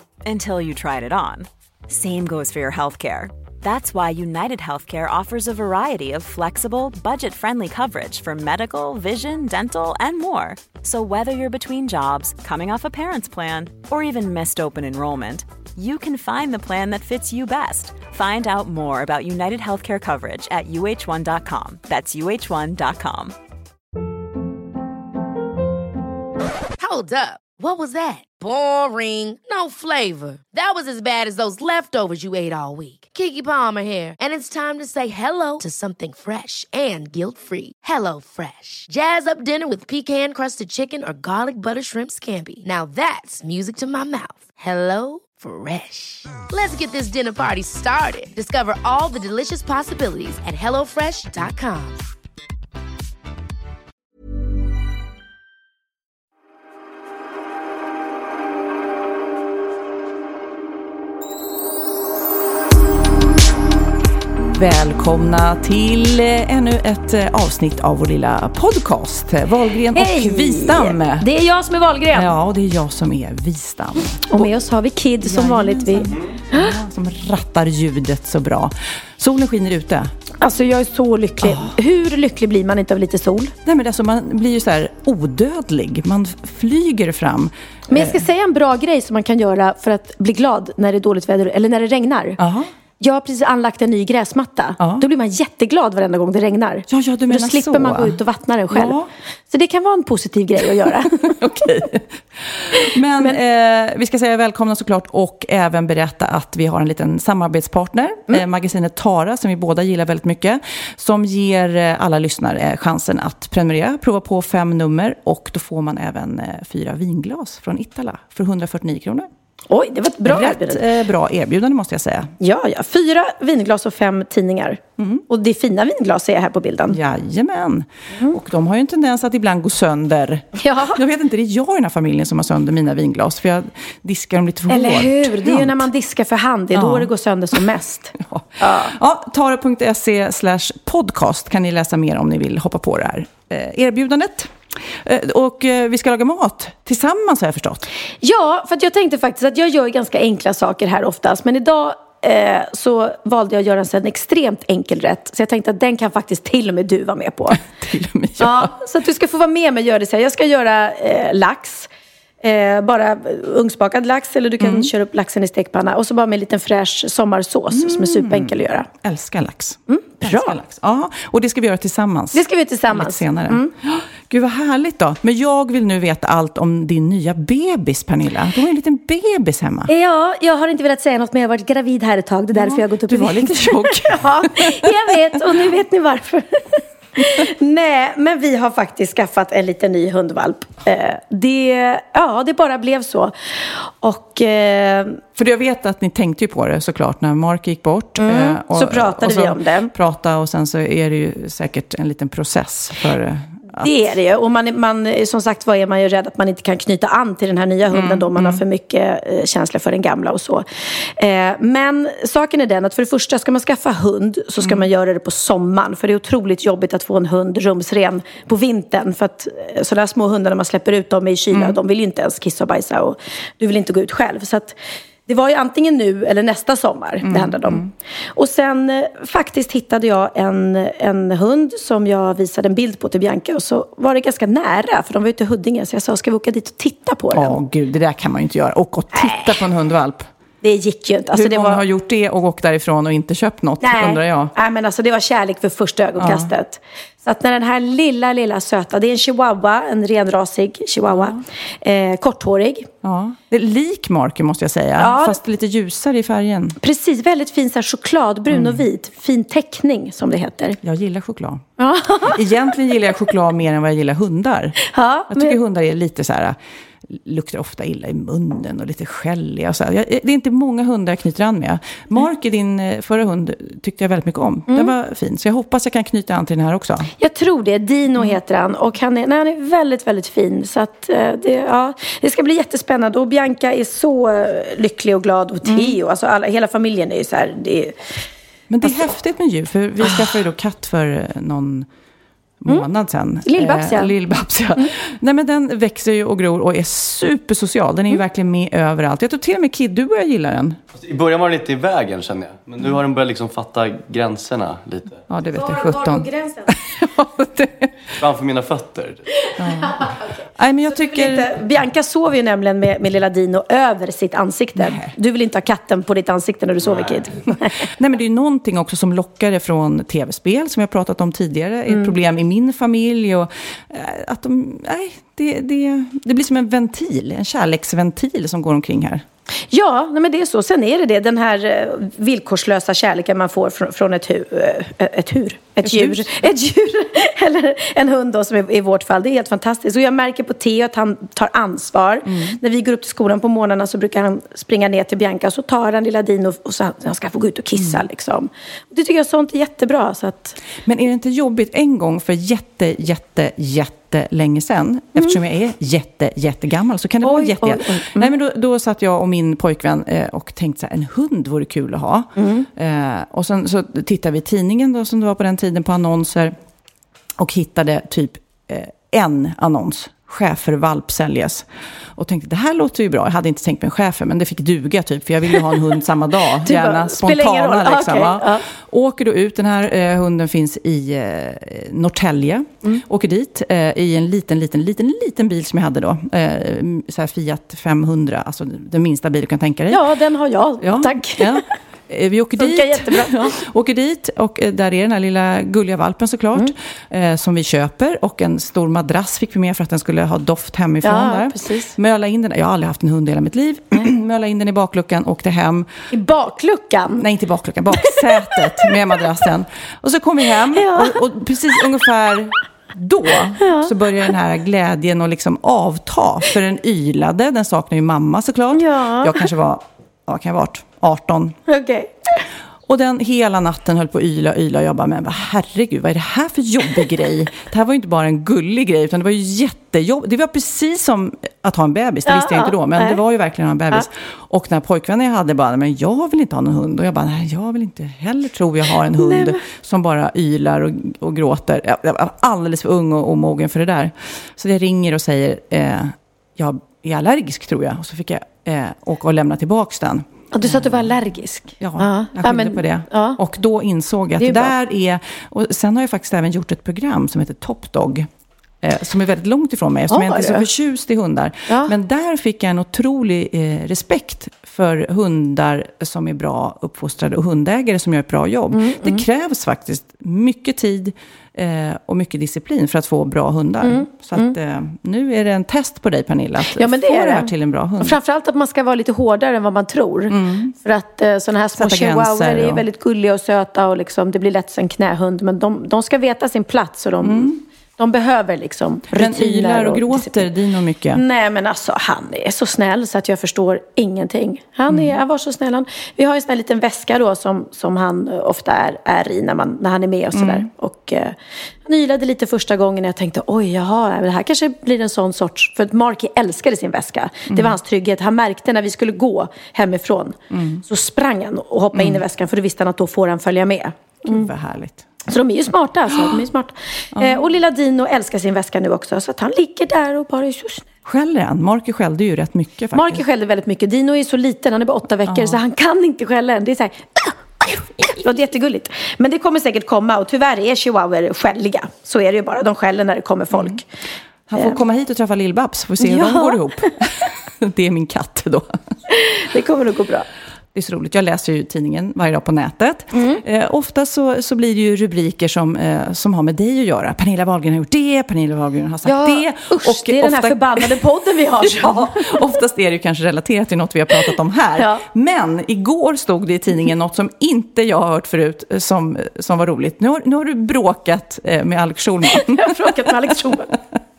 until you tried it on. Same goes for your healthcare. That's why United Healthcare offers a variety of flexible, budget friendly coverage for medical, vision, dental, and more. So, whether you're between jobs, coming off a parent's plan, or even missed open enrollment, you can find the plan that fits you best. Find out more about United Healthcare coverage at uh1.com. That's uh1.com. Hold up. What was that? Boring. No flavor. That was as bad as those leftovers you ate all week. Kiki Palmer here, and it's time to say hello to something fresh and guilt-free. Hello Fresh. Jazz up dinner with pecan-crusted chicken or garlic butter shrimp scampi. Now that's music to my mouth. Hello Fresh. Let's get this dinner party started. Discover all the delicious possibilities at hellofresh.com. Välkomna till eh, ännu ett eh, avsnitt av vår lilla podcast. eh, Wahlgren Hej! och Wistam. Det är jag som är Wahlgren. Ja, och det är jag som är Wistam. Och med oss har vi Kid som vanligt. Vi... Ja, som rattar ljudet så bra. Solen skiner ute. Alltså jag är så lycklig. Hur lycklig blir man inte av lite sol? Nej, men alltså, man blir ju så här odödlig. Man flyger fram. Men jag ska säga en bra grej som man kan göra för att bli glad när det är dåligt väder eller när det regnar. Jaha. Jag har precis anlagt en ny gräsmatta. Ja. Då blir man jätteglad varenda gång det regnar. Ja, ja, du menar Då slipper så. man gå ut och vattna den själv. Ja. Så det kan vara en positiv grej att göra. Okej. Men, eh, vi ska säga välkomna såklart och även berätta att vi har en liten samarbetspartner, Mm. eh, magasinet Tara, som vi båda gillar väldigt mycket, som ger eh, alla lyssnare chansen att prenumerera, prova på fem nummer och då får man även eh, fyra vinglas från Itala för 149 kronor. Oj, det var ett bra Rätt erbjudande. eh, bra erbjudande måste jag säga. Ja, ja. Fyra vinglas och fem tidningar. Och det är fina vinglas ser jag här på bilden. Jajamän. Och de har ju en tendens att ibland gå sönder. Mm. Ja. Jag vet inte, det är jag i den här familjen som har sönder mina vinglas, för jag diskar dem lite för Eller hårt. hur? Det är ju Ja. när man diskar för hand. Det är Ja. då det går sönder som mest. Ja. Ja, tara.se slash podcast kan ni läsa mer om ni vill hoppa på det här eh, erbjudandet. Eh, och eh, vi ska laga mat tillsammans har jag förstått. Ja, för jag tänkte faktiskt att jag gör ganska enkla saker här oftast. Men idag eh, så valde jag att göra en extremt enkel rätt. Så jag tänkte att den kan faktiskt till och med du vara med på. Till och med jag. ja, så att du ska få vara med mig och göra det så här. Jag ska göra eh, lax. Eh, bara ugnsbakad lax eller du kan Mm. köra upp laxen i stekpanna. Och så bara med en liten fräsch sommarsås som är superenkel att göra. Älskar lax. Mm, bra. Älskar lax. Ja, och det ska vi göra tillsammans. Det ska vi göra Lite tillsammans. senare. Mm. Gud vad härligt då. Men jag vill nu veta allt om din nya bebis Pernilla. Du har en liten bebis hemma. Ja, jag har inte velat säga något men jag har varit gravid här ett tag. Det är därför jag har gått upp du i var vikt. lite tjock. ja, jag vet och nu vet ni varför. Nej, men vi har faktiskt skaffat en liten ny hundvalp. Eh, det, ja, det bara blev så. Och eh, För jag vet att ni tänkte ju på det såklart när Mark gick bort. eh, Mm, så pratade vi om det. Prata och sen så är det ju säkert en liten process för att... det är det ju. Och man, man, som sagt var är man ju rädd att man inte kan knyta an till den här nya hunden då. Man har för mycket eh, känsla för den gamla och så. Eh, men saken är den att för det första, ska man skaffa hund så ska man göra det på sommaren. För det är otroligt jobbigt att få en hund rumsren på vintern. För att eh, sådana små hundar när man släpper ut dem i kyla, de vill ju inte ens kissa och bajsa. Och du vill inte gå ut själv. Så att, det var ju antingen nu eller nästa sommar det handlade om. Och sen eh, faktiskt hittade jag en, en hund som jag visade en bild på till Bianca. Och så var det ganska nära, för de var ute i Huddinge. Så jag sa, ska vi åka dit och titta på den? Åh gud, det där kan man ju inte göra. Och och titta på en hundvalp. Det gick ju inte. Alltså, Hur många var... har gjort det och åkt därifrån och inte köpt något, undrar jag. Nej, men alltså det var kärlek för första ögonkastet. Så att när den här lilla, lilla söta, det är en chihuahua, en renrasig chihuahua, eh, korthårig. Ja. Det är lik Marky måste jag säga, Ja. fast lite ljusare i färgen. Precis, väldigt fin så här, chokladbrun Mm. och vit. Fin teckning som det heter. Jag gillar choklad. Egentligen gillar jag choklad mer än vad jag gillar hundar. Ja, Jag tycker men- hundar är lite så här, luktar ofta illa i munnen och lite skälliga. Och så. Jag, det är inte många hundar jag knyter an med. Mark, din eh, förra hund, tyckte jag väldigt mycket om. Mm. Den var fin, så jag hoppas jag kan knyta an till den här också. Jag tror det. Dino Mm. heter han. Och han är, nej, han är väldigt, väldigt fin. Så att, eh, det, ja, det ska bli jättespännande. Och Bianca är så eh, lycklig och glad. Och Mm. Theo, alltså alla, hela familjen är ju så här. Det är, Men det är häftigt med djur, för vi skaffade ju då katt för eh, någon, månad sedan. Lill-Babs, ja. Eh, Lill-Babs, ja. Nej, men den växer ju och gror och är supersocial. Den är ju verkligen med överallt. Jag tror till och med Kid, du börjar gilla den. Fast I början var den lite i vägen känner jag. Men nu har den börjat liksom fatta gränserna lite. Ja, det vet jag sjutton. gränsen? Framför mina fötter. Nej, men jag tycker... Inte, Bianca sover ju nämligen med, med lilla Dino över sitt ansikte. Du vill inte ha katten på ditt ansikte när du sover Kid. Nej, men det är ju någonting också som lockar från tv-spel, som jag pratat om tidigare. Mm. Ett problem i min familj. Och, eh, att de, nej, det, det, det blir som en ventil, en kärleksventil som går omkring här. Ja, men det är så. Sen är det det, den här eh, villkorslösa kärleken man får från, från ett, hu, eh, ett hur. Ett, Ett djur. hus. Ett djur. Eller en hund då, som är, i vårt fall. Det är helt fantastiskt. Och jag märker på Theo att han tar ansvar. När vi går upp till skolan på morgnarna så brukar han springa ner till Bianca och så tar han lilla Dino och så han ska få gå ut och kissa. Liksom. Det tycker jag sånt är jättebra. Så att, Men är det inte jobbigt en gång för jätte, jätte, jättelänge sedan, eftersom jag är jätte, jättegammal, så kan det vara Mm. Oj, jätte... oj, oj. Mm. Nej, men då, då satt jag och min pojkvän eh, och tänkte så här, en hund vore kul att ha. Mm. Eh, och sen så tittade vi i tidningen då, som det var på den tiden, på annonser och hittade typ eh, en annons. Schäfervalp säljes. Och tänkte, det här låter ju bra. Jag hade inte tänkt mig en schäfer, men det fick duga typ. För jag ville ju ha en hund samma dag. Bara, Gärna spontana. Ah, liksom. va? ja. Åker då ut, den här eh, hunden finns i eh, Norrtälje. Mm. Åker dit eh, i en liten, liten, liten, liten bil som jag hade då. Eh, Fiat 500, alltså den minsta bil du kan tänka dig. ja, den har jag. Tack. Ja. Eh, Vi åker Funkar dit, jättebra. ja, åker dit och eh, där är den här lilla gulliga valpen såklart. Mm. Eh, som vi köper. Och en stor madrass fick vi med för att den skulle ha doft hemifrån. Ja, där. precis. Möla in den, jag har aldrig haft en hund i hela mitt liv. Möla in den i bakluckan, åkte hem. I bakluckan. Nej, inte bakluckan, baksätet med madrassen. Och så kom vi hem Ja. och, och precis ungefär då så började den här glädjen att liksom avta. För den ylade, den saknar ju mamma såklart. Ja. Jag kanske var, ja, kan jag ha varit 18. Okej. Och den hela natten höll på att yla yla. Och jag bara, men vad herregud, vad är det här för jobbig grej? Det här var ju inte bara en gullig grej, utan det var ju jättejobbigt. Det var precis som att ha en bebis, det visste jag inte då, men det var ju verkligen att ha en bebis. Och den här pojkvännen jag hade bara, men jag vill inte ha någon hund. Och jag bara, nej, jag vill inte heller tro jag har en hund som bara ylar och, och gråter. Jag var alldeles för ung och omogen för det där. Så jag ringer och säger, eh, jag är allergisk tror jag. Och så fick jag eh, åka och lämna tillbaka den. Ja, du sa att du var allergisk. Ja, Ja. jag skyllde men- på det. Ja. Och då insåg jag Det är att bra. där är... Och sen har jag faktiskt även gjort ett program som heter Top Dog. Eh, som är väldigt långt ifrån mig, eftersom Ja, jag inte är så förtjust i hundar. Ja. Men där fick jag en otrolig eh, respekt för hundar som är bra uppfostrade och hundägare som gör ett bra jobb. Mm, det krävs faktiskt mycket tid eh, och mycket disciplin för att få bra hundar. Så att, eh, nu är det en test på dig, Pernilla, att Mm, Ja, men det få är det här till en bra hund. Och framförallt att man ska vara lite hårdare än vad man tror. För att eh, sådana här små chihuahuor är och- väldigt gulliga och söta och liksom, det blir lätt som en knähund. Men de, de ska veta sin plats och de, de behöver liksom Men rutiner ylar och gråter disciplin. Dino mycket? Nej men alltså han är så snäll så att jag förstår ingenting. Han, är, han var så snäll. Han, vi har ju en sån här liten väska då som, som han ofta är, är i när, man, när han är med och sådär. Och eh, han ylade lite första gången och jag tänkte oj jaha, det här kanske blir en sån sorts... För att Marky älskade sin väska. Det var hans trygghet. Han märkte när vi skulle gå hemifrån så sprang han och hoppade in i väskan för då visste han att då får han följa med. Gud vad härligt. Så de är ju smarta alltså. De är smarta. Eh, och lilla Dino älskar sin väska nu också. Så att han ligger där och bara är. Skäller han? Marky skällde ju rätt mycket faktiskt. Marky skällde väldigt mycket. Dino är så liten, han är bara åtta veckor, så han kan inte skälla än. Det är så här... Det låter jättegulligt. Men det kommer säkert komma och tyvärr är chihuahuor skälliga. Så är det ju bara. De skäller när det kommer folk. Han får komma hit och träffa Lill-Babs, får vi se hur de Ja. går ihop. Det är min katt då. Det kommer nog gå bra. Det är så roligt. Jag läser ju tidningen varje dag på nätet. Mm. Eh, ofta så, så blir det ju rubriker som, eh, som har med dig att göra. Pernilla Wahlgren har gjort det, Pernilla Wahlgren har sagt Ja, det. usch, det är den här förbannade podden vi har. ja, oftast är det ju kanske relaterat till något vi har pratat om här. Ja. Men igår stod det i tidningen något som inte jag har hört förut eh, som, som var roligt. Nu har, nu har du bråkat eh, med Alex Schulman. Jag har frågat med Alex Schulman.